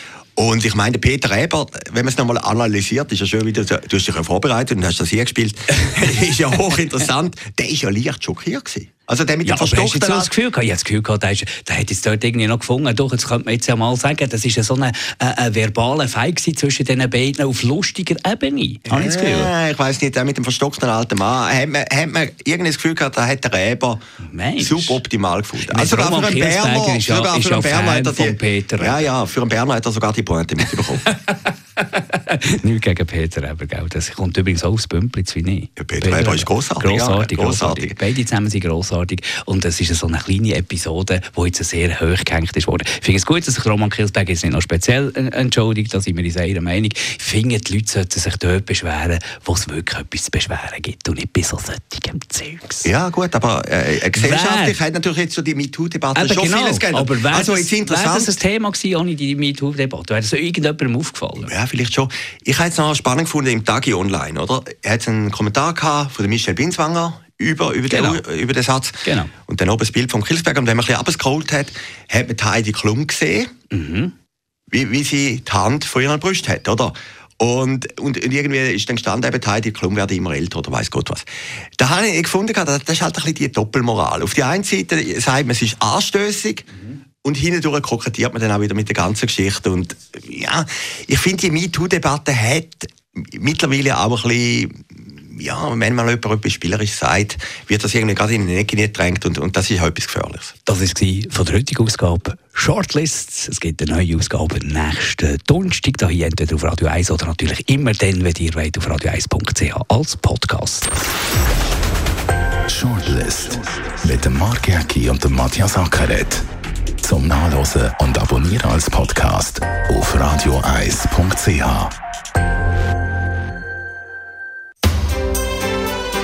Und ich meine, Peter Eber, wenn man es nochmal analysiert, ist ja schön, wie du, du hast dich ja vorbereitet und hast das hier gespielt, ist ja hochinteressant. Der ist ja leicht schockiert gewesen. Also der mit ja, dem verstockten... Aber hast das Gefühl gehabt? Ich habe das Gefühl gehabt, der, ist, der hat jetzt dort irgendwie noch gefunden. Doch, jetzt könnte man jetzt ja mal sagen, das ist ja so ein äh, verbaler Fight zwischen diesen beiden auf lustiger Ebene. Habe ich das Gefühl? Ja, ich weiss nicht, der mit dem verstockten alten Mann, hat man, hat man irgendein Gefühl gehabt, da hat der Räber suboptimal gefunden. Also sogar für einen Berner, ist ja, sogar für einen Berner hat er die, Peter. Ja, ja, für einen Berner hat er sogar die Pointe mitbekommen. Nicht gegen Peter Eber, gell? Das kommt übrigens auch aus Bümplitz wie ich. Ja, Peter, Peter Eber ist grossartig. Grossartig, ja, grossartig. Beide zusammen sind grossartig. Und es ist so eine kleine Episode, die jetzt sehr hoch gehängt ist worden. Ich finde es gut, dass sich Roman Kilsberg jetzt nicht noch speziell entschuldigt, da sind wir in ihrer Meinung. Ich finde, die Leute sollten sich dort beschweren, wo es wirklich etwas zu beschweren gibt und nicht bei so solchen Zeugs. Ja, gut, aber äh, gesellschaftlich hat natürlich jetzt so die MeToo-Debatte schon genau, vieles geändert. Aber wäre also, das, wär das ein Thema gewesen ohne die MeToo-Debatte? Wäre das so irgendjemandem aufgefallen? Ja, vielleicht schon. Ich habe jetzt noch spannend gefunden im Tagi Online, oder? Er hat einen Kommentar gehabt von Michel Binswanger über, über, genau. den, über den Satz. Genau. Und dann oben das Bild von Kilsberg. Und wenn man ein bisschen abgescrollt hat, hat man Heidi Klum gesehen, mhm. wie, wie sie die Hand vor ihrer Brust hat, oder? Und, und, irgendwie ist dann gestanden, eben, Heidi Klum werde immer älter oder weiß Gott was. Da habe ich gefunden, das ist halt ein bisschen die Doppelmoral. Auf der einen Seite sagt man, es ist anstößig, mhm. Und hindurch kokettiert man dann auch wieder mit der ganzen Geschichte. Und ja, ich finde, die MeToo-Debatte hat mittlerweile auch ein bisschen ja, wenn mal jemand etwas spielerisch sagt, wird das irgendwie gerade in den Ecke gedrängt und, und das ist auch etwas Gefährliches. Das war von der heutigen Ausgabe Shortlists. Es gibt eine neue Ausgabe nächsten Donnerstag, da hier entweder auf Radio 1 oder natürlich immer dann, wenn ihr wollt, auf radio1.ch als Podcast. Shortlist mit dem Mark Jäcki und dem Matthias Ackeret. Zum Nachlesen und Abonnieren als Podcast auf radio1.ch.